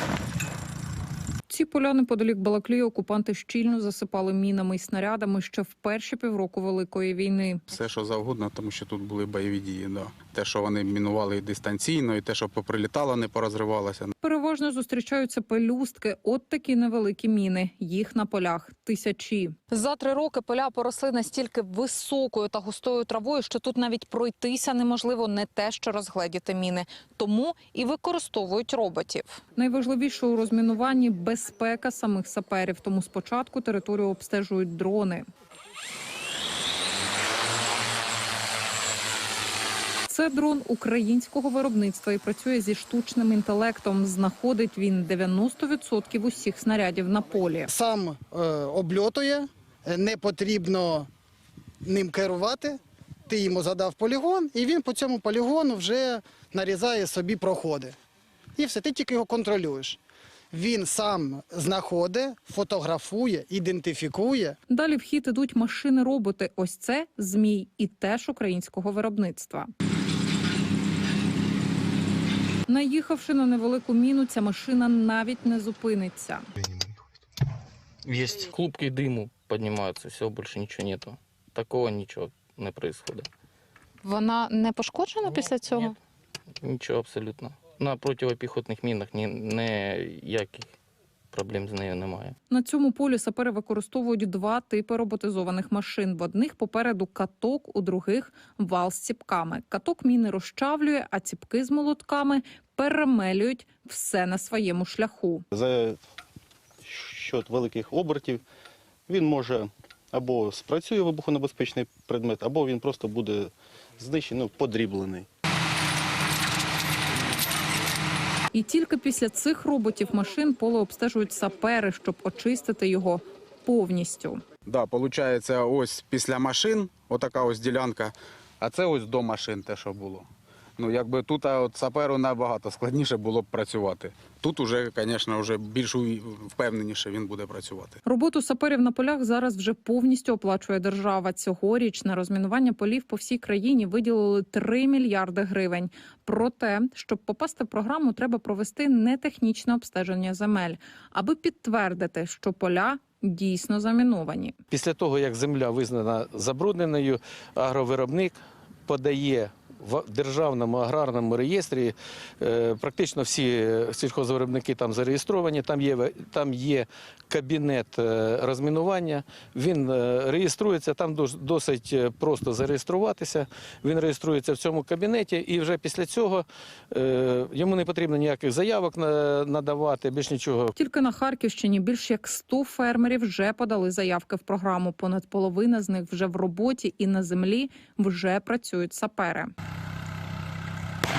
Ці поля неподалік Балаклії окупанти щільно засипали мінами і снарядами ще в перші півроку Великої війни. Все, що завгодно, тому що тут були бойові дії. Да. Те, що вони мінували і дистанційно, і те, що поприлітало, не порозривалося. Переважно зустрічаються пелюстки, от такі невеликі міни. Їх на полях тисячі. За три роки поля поросли настільки високою та густою травою, що тут навіть пройтися неможливо не те, що розгледіти міни. Тому і використовують роботів. Найважливіше у розмінуванні безпека самих саперів. Тому спочатку територію обстежують дрони. Це дрон українського виробництва і працює зі штучним інтелектом. Знаходить він 90% усіх снарядів на полі. сам е, обльотує, е, не потрібно ним керувати. Ти йому задав полігон, і він по цьому полігону вже нарізає собі проходи. І все, ти тільки його контролюєш. Він сам знаходить, фотографує, ідентифікує. Далі в хід ідуть машини-роботи. Ось це змій і теж українського виробництва. Наїхавши на невелику міну, ця машина навіть не зупиниться. Есть клубки дыму поднимаются, все, больше ничего нету. Такого ничего не происходит. Вона не пошкоджена після цього? Нет, нічого абсолютно. На противопіхотних мінах ні, ніяких проблем з нею немає. На цьому полі сапери використовують два типи роботизованих машин. В одних попереду каток, у других вал з ціпками. Каток міни розчавлює, а ціпки з молотками перемелюють все на своєму шляху. За счет великих обертів він може або спрацює вибухонебезпечний предмет, або він просто буде знищений, ну, подріблений. І тільки після цих роботів машин поле обстежують сапери, щоб очистити його повністю. Да, виходить, ось після машин, отака ось ділянка, а це ось до машин те, що було. Ну, якби тут а от саперу набагато складніше було б працювати. Тут уже, звісно, вже більш у- впевненіше він буде працювати. Роботу саперів на полях зараз вже повністю оплачує держава. Цьогоріч на розмінування полів по всій країні виділили 3 мільярди гривень. Проте, щоб попасти в програму, треба провести нетехнічне обстеження земель, аби підтвердити, що поля дійсно заміновані. Після того, як земля визнана забрудненою, агровиробник подає в державному аграрному реєстрі. е, Практично всі сільхозвиробники там зареєстровані. Там є, там є кабінет е, розмінування. Він е, реєструється. Там досить е, просто зареєструватися. Він реєструється в цьому кабінеті, і вже після цього е, йому не потрібно ніяких заявок надавати, більш нічого. Тільки на Харківщині більш як 100 фермерів вже подали заявки в програму. Понад половина з них вже в роботі і на землі вже працюють сапери.